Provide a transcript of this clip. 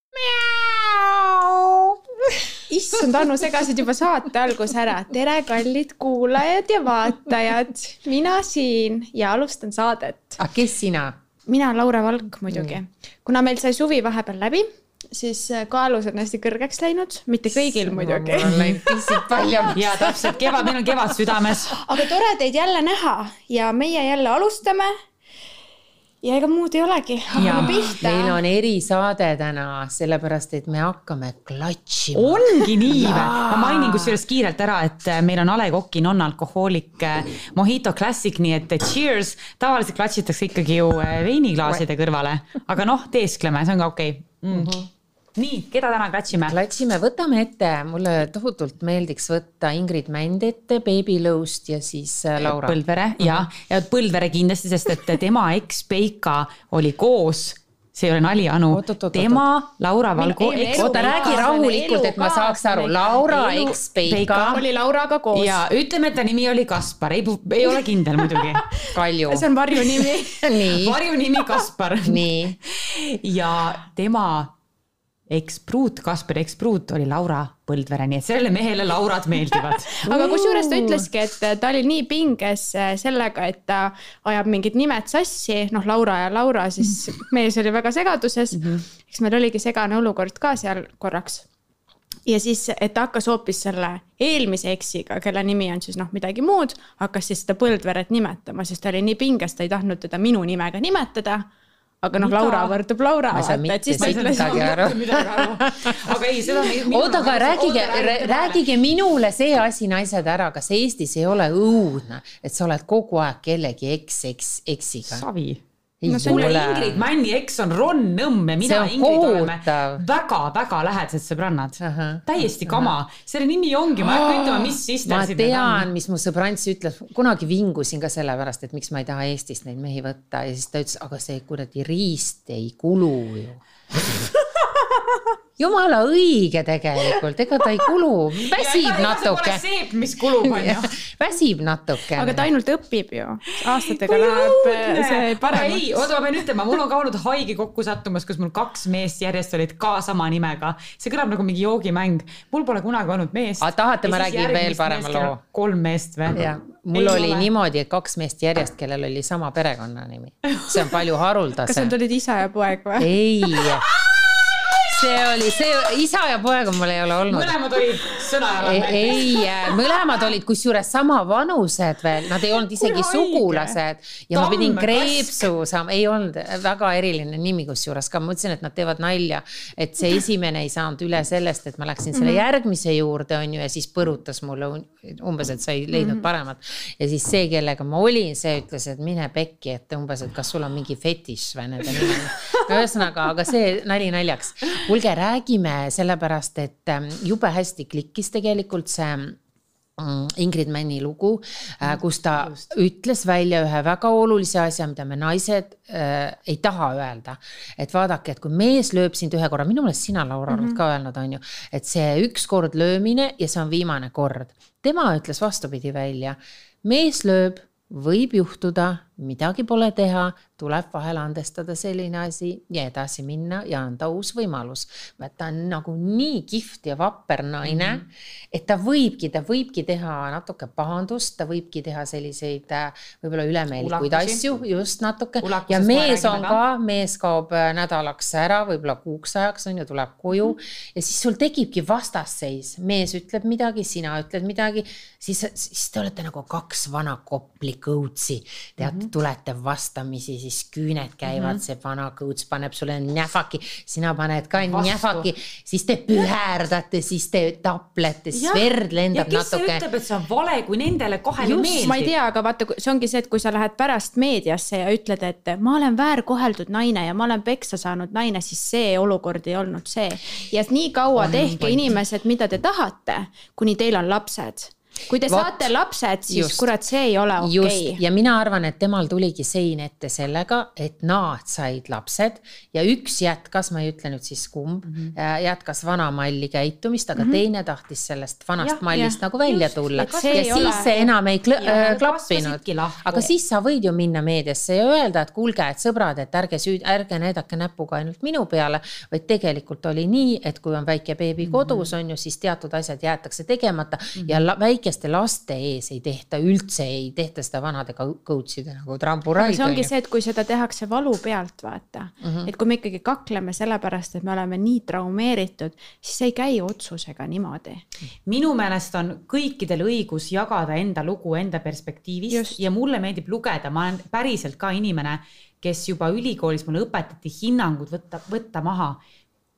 issand, Anu, segasid juba saate alguse ära. tere, kallid kuulajad ja vaatajad. mina siin ja alustan saadet. aga kes sina? Mina, Laura Valk muidugi. kuna meil sai suvi vahepeal läbi, siis äh, kaalus on hästi kõrgeks läinud, mitte kõigil muidugi. pissid palju. ja täpselt kevad, meil on kevad südames. aga tore teid jälle näha ja meie jälle alustame ja ega muud ei olegi, hakkame pihta. meil on erisaade täna, sellepärast et me hakkame klatšima. ongi nii või? ma mainin kusjuures kiirelt ära, et äh, meil on A Le Coq'i non-alkohoolik äh, Mojito Classic, nii et cheers. tavaliselt klatšitakse ikkagi ju äh, veiniklaaside kõrvale, aga noh, teeskleme, see on ka okei okay. mm. -hmm nii, keda täna klatšime? klatšime, võtame ette, mulle tohutult meeldiks võtta Ingrid Mänd ette, Baby Lõust ja siis äh, Laura. Põldvere mm -hmm. ja, ja Põldvere kindlasti, sest et tema eks Peika oli koos see ei ole nali, Anu. tema, Laura Valgo. oota, räägi rahulikult, et ma saaks aru. Laura eks Peika. oli Lauraga koos. ja ütleme, et ta nimi oli Kaspar, ei, ei ole kindel muidugi. Kalju. see on varjunimi varjunimi Kaspar. nii. ja tema ekspruut, Kaspar ekspruut oli Laura Põldvere, nii et sellele mehele Laurad meeldivad aga kusjuures ta ütleski, et ta oli nii pinges äh, sellega, et ta ajab mingid nimed sassi, noh, Laura ja Laura, siis mees oli väga segaduses mm. -hmm. eks meil oligi segane olukord ka seal korraks. ja siis, et ta hakkas hoopis selle eelmise eksiga, kelle nimi on siis noh, midagi muud, hakkas siis seda Põldveret nimetama, sest ta oli nii pinges, ta ei tahtnud teda minu nimega nimetada aga noh, Laura võrdub Laura. ma ei saa mitte sittagi aru. aga ei, seda. oota, aga rääkige, rääkige minule see asi, naised, ära, kas Eestis ei ole õudne, et sa oled kogu aeg kellegi eks, eks, eksiga? savi no on ju Ingrid Männi eks on Ron Nõmm ja mina Ingrid oleme väga-väga lähedased sõbrannad. täiesti kama, selle nimi ongi, ma ei hakka ütlema, mis sisters. ma tean, mis mu sõbrants ütles, kunagi vingusin ka sellepärast, et miks ma ei taha Eestist neid mehi võtta. Ja siis ta ütles, aga see kuradi riist ei kulu ju jumala õige tegelikult, ega ta ei kulu, väsib natuke. seep, mis kulub, on ju. väsib natuke. aga ta ainult õpib ju, aastatega läheb äh, see paremaks. ei, oota, ma pean ütlema, mul on ka olnud haige kokku sattumas, kus mul kaks meest järjest olid ka sama nimega. see kõlab nagu mingi joogimäng, mul pole kunagi olnud meest. tahate, ma räägin veel parema loo? kolm meest või? mul ei oli ole. niimoodi, et kaks meest järjest, kellel oli sama perekonnanimi, see on palju haruldasem. kas nad olid isa ja poeg või? ei see oli see, isa ja poega mul ei ole olnud. mõlemad olid sõnajalad. ei, ei, mõlemad olid kusjuures sama vanused veel, nad ei olnud isegi Kui sugulased ja Tamme, ma pidin kreepsu saama, ei olnud väga eriline nimi kusjuures ka, ma mõtlesin, et nad teevad nalja. et see esimene ei saanud üle sellest, et ma läksin selle mm -hmm. järgmise juurde, on ju, ja siis põrutas mulle umbes, et sa ei leidnud mm -hmm. paremat. ja siis see, kellega ma olin, see ütles, et mine pekki, et umbes, et kas sul on mingi fetiš või nende nimel. ühesõnaga, aga see nali naljaks kuulge, räägime sellepärast, et ähm, jube hästi klikkis tegelikult see mm, Ingrid Männi lugu, äh, kus ta Just. ütles välja ühe väga olulise asja, mida me naised äh, ei taha öelda. et vaadake, et kui mees lööb sind ühe korra, minu meelest sina, Laura, oled mm -hmm. ka öelnud, on ju, et see üks kord löömine ja see on viimane kord. tema ütles vastupidi välja, mees lööb, võib juhtuda, midagi pole teha, tuleb vahel andestada selline asi ja edasi minna ja anda uus võimalus. ta on nagu nii kihvt ja vapper naine mm, -hmm. et ta võibki, ta võibki teha natuke pahandust, ta võibki teha selliseid äh, võib-olla ülemeelikuid asju, just natuke. ja mees on ka, mees kaob äh, nädalaks ära, võib-olla kuuks ajaks on ju, tuleb koju mm -hmm. ja siis sul tekibki vastasseis, mees ütleb midagi, sina ütled midagi, siis, siis te olete nagu kaks vana koplikõutsi, tead mm, -hmm. Tulete vastamisi siis küüned käivad mm, -hmm. see vana kõuts paneb sulle näfaki, sina paned ka näfaki, siis te pühärdate, siis te taplete, siis ja. verd lendab ja natuke. kes ütleb, et see on vale, kui nendele kahele meeldib? ma ei tea, aga vaata, see ongi see, et kui sa lähed pärast meediasse ja ütled, et ma olen väärkoheldud naine ja ma olen peksa saanud naine, siis see olukord ei olnud see. ja nii kaua tehke inimesed, mida te tahate, kuni teil on lapsed kui te Vot. saate lapsed, siis Just. kurat, see ei ole okei just okay., ja mina arvan, et temal tuligi sein ette sellega, et nad said lapsed ja üks jätkas, ma ei ütle nüüd siis kumb mm, -hmm. jätkas vana malli käitumist, aga mm -hmm. teine tahtis sellest vanast ja, mallist jah. nagu välja Just, tulla ja siis ole- see enam ei kl Ja äh, klappinud aga siis sa võid ju minna meediasse ja öelda, et kuulge, et sõbrad, et ärge süüd-, ärge näidake näpuga ainult minu peale, vaid tegelikult oli nii, et kui on väike beebi kodus on ju, siis teatud asjad jäetakse tegemata mm -hmm. ja la väikeste laste ees ei tehta üldse, ei tehta seda vanadega coach'ide nagu tramburaid see ongi see, et kui seda tehakse valu pealt, vaata mm, -hmm. et kui me ikkagi kakleme sellepärast, et me oleme nii traumeeritud, siis see ei käi otsusega niimoodi. minu meelest on kõikidel õigus jagada enda lugu enda perspektiivist. Just. ja mulle meeldib lugeda, ma olen päriselt ka inimene, kes juba ülikoolis mulle õpetati hinnangud võtta, võtta maha.